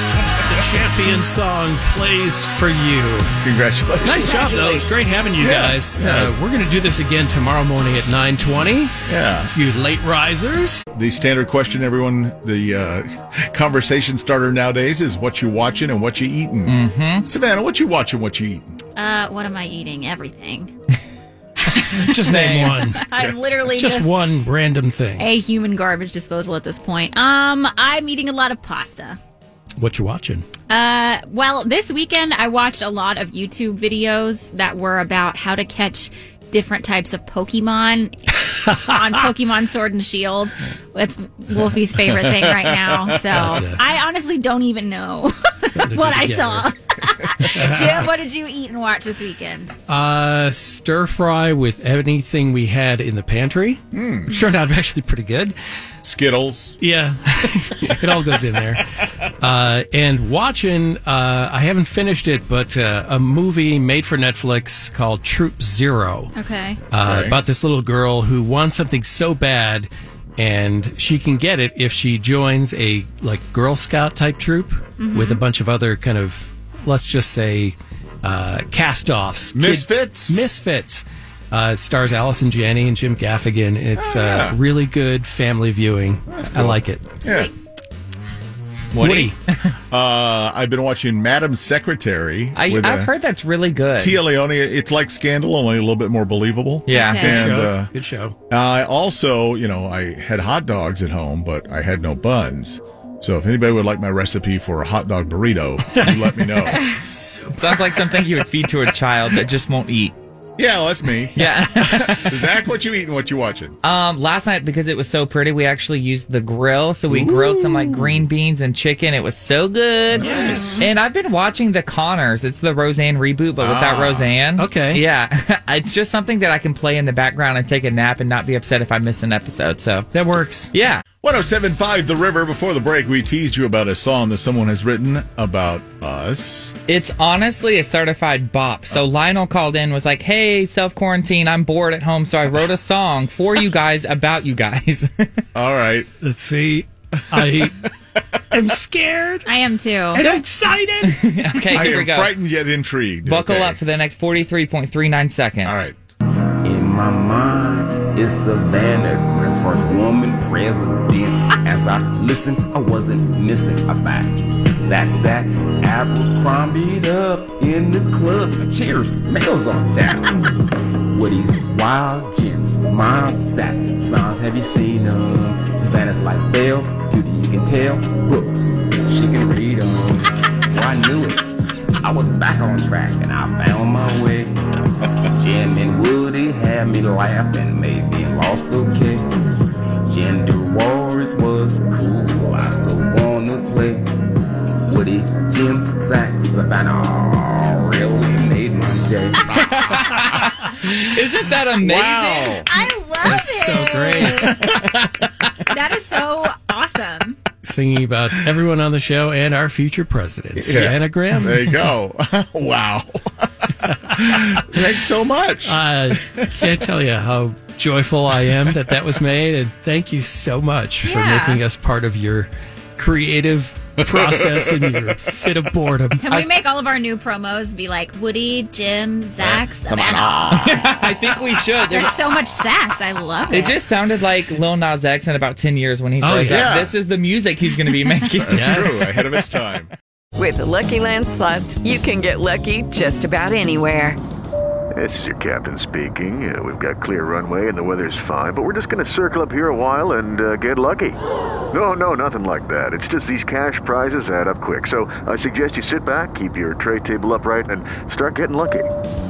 champion song plays for you. Congratulations. Nice job, though. It's great having you Yeah. guys. Yeah. Uh, we're going to do this again tomorrow morning at 9.20. Yeah. You late risers. The standard question everyone, the uh, conversation starter nowadays is what you watching and what you eating. Mm-hmm. Savannah, what you watching, what you eating? Uh, what am I eating? Everything. Just name one. I'm literally Just, just, one random thing. a human garbage disposal at this point. Um, I'm eating a lot of pasta. What you watching? Uh, well, this weekend I watched a lot of YouTube videos that were about how to catch different types of Pokemon on Pokemon Sword and Shield. That's Wolfie's favorite thing right now. So Gotcha. I honestly don't even know to what do I saw. together. Jim, what did you eat and watch this weekend? Uh, stir fry with anything we had in the pantry. Mm. Which turned out actually pretty good. Skittles. Yeah. it all goes in there. Uh, and watching, uh, I haven't finished it, but uh, a movie made for Netflix called Troop Zero. Okay. uh, Okay. about this little girl who wants something so bad and she can get it if she joins a like girl scout type troop Mhm. with a bunch of other kind of let's just say uh, cast-offs Kid- Misfits? misfits uh, it stars Allison Janney and Jim Gaffigan. It's Oh, yeah. uh, really good family viewing. I cool. like it. Yeah. Woody. uh, I've been watching Madam Secretary. I, with, I've uh, heard that's really good. Tia Leone, it's like Scandal, only a little bit more believable. Yeah. Okay. Good And, show. uh, Good show. I also, you know, I had hot dogs at home, but I had no buns. So if anybody would like my recipe for a hot dog burrito, you let me know. Sounds like something you would feed to a child that just won't eat. Yeah, well, that's me. Yeah. Zach, what you eating? What you watching? Um, last night because it was so pretty, we actually used the grill. So we grilled some like green beans and chicken. It was so good. Nice. And I've been watching The Connors. It's the Roseanne reboot, but without Ah, Roseanne. okay. Yeah, it's just something that I can play in the background and take a nap and not be upset if I miss an episode. So that works. Yeah. 1075 The River. Before the break, we teased you about a song that someone has written about us. It's honestly a certified bop. So Lionel called in, was like, "Hey, self quarantine. I'm bored at home, so I wrote a song for you guys about you guys." All right. Let's see. I am scared. I am too. And I'm excited. Okay, I here we am go. frightened yet intrigued. Buckle Okay. up for the next 43.39 seconds. All right. In my mind, it's Savannah Grim, first woman president. As I listened, I wasn't missing a fact. That's that Abercrombie up in the club. Cheers, males on tap. With these wild gems, mom sat. Smiles, have you seen them? Savannah's like Belle, beauty you can tell. Books, she can read them. I knew it. I was back on track and I found my way. Jim and Woody had me laughing, made me lost okay. Gender wars was cool, I so wanna play. Woody, Jim, Zach, Savannah really made my day. Isn't that amazing? Wow. I love it. That is so awesome. Singing about everyone on the show and our future president, Savannah Graham. There you go. wow. Thanks so much. Uh, I Uh, can't tell you how joyful I am that that was made, and thank you so much Yeah. for making us part of your creative process and your fit of boredom. Can we make all of our new promos be like Woody, Jim, Zach, Savannah? Ah. I think we should. There's so much sass. I love It it. just sounded like Lil Nas X in about 10 years when he Oh, grows yeah. up. This is the music he's going to be making. That's true, ahead of its time. With the Lucky Land slots, you can get lucky just about anywhere. This is your captain speaking. Uh, we've got clear runway and the weather's fine, but we're just going to circle up here a while and uh, get lucky. No, no, nothing like that. It's just these cash prizes add up quick. So I suggest you sit back, keep your tray table upright, and start getting lucky.